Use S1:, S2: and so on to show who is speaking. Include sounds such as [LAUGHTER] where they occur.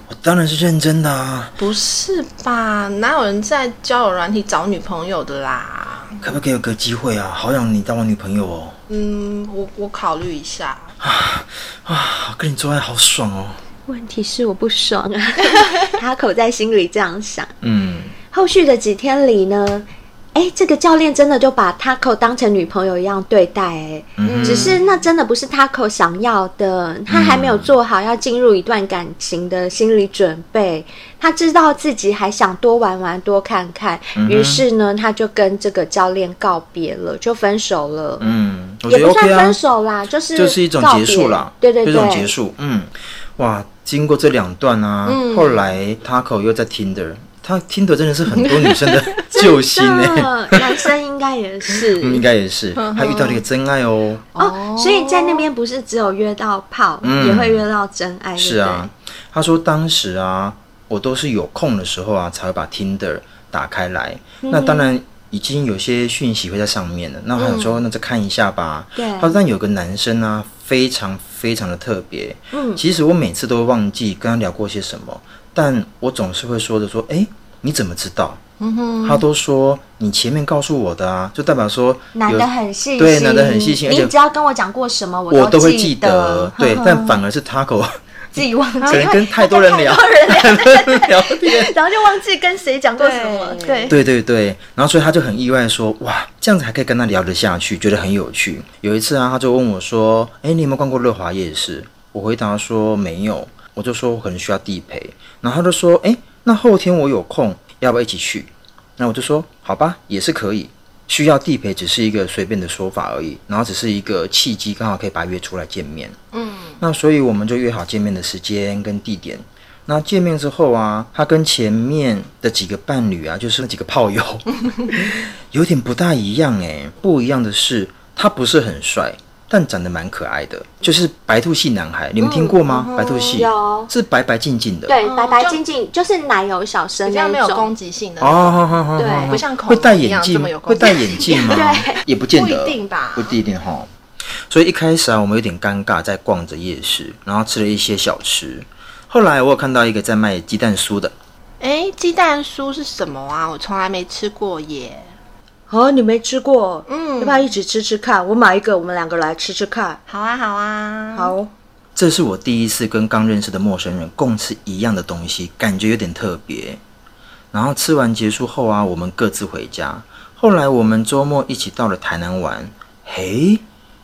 S1: 我 [LAUGHS] 当然是认真的啊，
S2: 不是吧？哪有人在交友软体找女朋友的啦？
S1: 可不可以有个机会啊？好想你当我女朋友哦，
S2: 嗯，我我考虑一下。
S1: 啊，跟你做爱好爽哦，
S3: 问题是我不爽啊。 [LAUGHS] 他可在心里这样想。
S1: 嗯，
S3: 后续的几天里呢，哎，这个教练真的就把 Taco 当成女朋友一样对待，哎、
S1: 嗯
S3: 只是那真的不是 Taco 想要的，他还没有做好要进入一段感情的心理准备，他知道自己还想多玩玩、多看看，
S1: 嗯
S3: 于是呢，他就跟这个教练告别了，就分手了。
S1: 嗯，我
S3: 也
S1: 觉得
S3: 不
S1: OK
S3: 算
S1: 啊
S3: 分，手啦，就是
S1: 就是一种
S3: 告
S1: 结束
S3: 别
S1: 啦，
S3: 对对对，
S1: 一种结束。嗯，哇，经过这两段啊，
S3: 嗯
S1: 后来 Taco 又在 Tinder，他 Tinder 真的是很多女生的 [LAUGHS] 救星呢、
S3: 的，男生应该也是。
S1: [LAUGHS] 嗯应该也是，他遇到了一个真爱哦。
S3: 哦，所以在那边不是只有约到炮，
S1: 嗯
S3: 也会约到真爱，
S1: 是啊，他说当时啊，我都是有空的时候啊，才会把 Tinder 打开来。
S3: 嗯
S1: 那当然已经有些讯息会在上面了。那他想说，那再看一下吧。
S3: 嗯对
S1: 他说，但有个男生啊，非常非常的特别。
S3: 嗯
S1: 其实我每次都会忘记跟他聊过些什么，但我总是会说着说，哎，你怎么知道？
S3: 嗯
S1: 他都说你前面告诉我的啊，就代表说
S3: 对不对。男
S1: 有
S3: 的很细心，
S1: 对男的很细心，而
S3: 你
S1: 且
S3: 只要跟我讲过什么，
S1: 我
S3: 我
S1: 都会
S3: 记
S1: 记得。
S3: [LAUGHS]
S1: 对，但反而是 Taco
S3: 自己忘记，
S1: 可
S3: [LAUGHS]
S1: 能跟太多人聊
S3: 太多人聊
S1: 聊
S3: [LAUGHS]
S1: 天。
S3: 然后就忘记跟谁讲过什么。
S2: 对
S3: 对，
S1: 对对对，然后所以他就很意外说，哇，这样子还可以跟他聊得下去，觉得很有趣。有一次啊，他就问我说，哎，你有没有逛过乐华夜市？我回答说没有，我就说我可能需要地陪，然后他就说，哎，那后天我有空，要不要一起去？那我就说好吧，也是可以。需要地陪只是一个随便的说法而已，然后只是一个契机，刚好可以把他约出来见面。那所以我们就约好见面的时间跟地点。那见面之后啊，他跟前面的几个伴侣啊，就是那几个炮友， [LAUGHS] 有点不大一样哎、不一样的是，他不是很帅，但长得蛮可爱的，就是白兔系男孩。你们听过吗？白兔系
S3: 有
S1: 是白白净净的。
S3: 对，白白
S2: 就
S3: 净净，哦就是奶油小生
S2: 比较没
S3: 那
S2: 有
S3: 一种。
S2: 攻击性的
S1: 哦，好好好，
S3: 对
S1: 好好
S2: 不像孔
S1: 会戴
S2: 明一
S1: 眼
S2: 样
S1: 镜
S2: 这么有，攻
S1: 会
S2: 击
S1: 戴眼镜
S2: [LAUGHS]
S1: 吗？ [LAUGHS] 也不见得，
S2: 不一定吧
S1: 不一定哈。所以一开始啊，我们有点尴尬，在逛着夜市，然后吃了一些小吃。后来我有看到一个在卖鸡蛋酥的，
S2: 哎，鸡蛋酥是什么啊？我从来没吃过耶。
S3: 哦，你没吃过，
S2: 嗯
S3: 嗯，要不要一起吃吃看？我买一个，我们两个来吃吃看。
S2: 好啊，好啊，
S3: 好，
S1: 这是我第一次跟刚认识的陌生人共吃一样的东西，感觉有点特别。然后吃完结束后啊，我们各自回家。后来我们周末一起到了台南玩，嘿，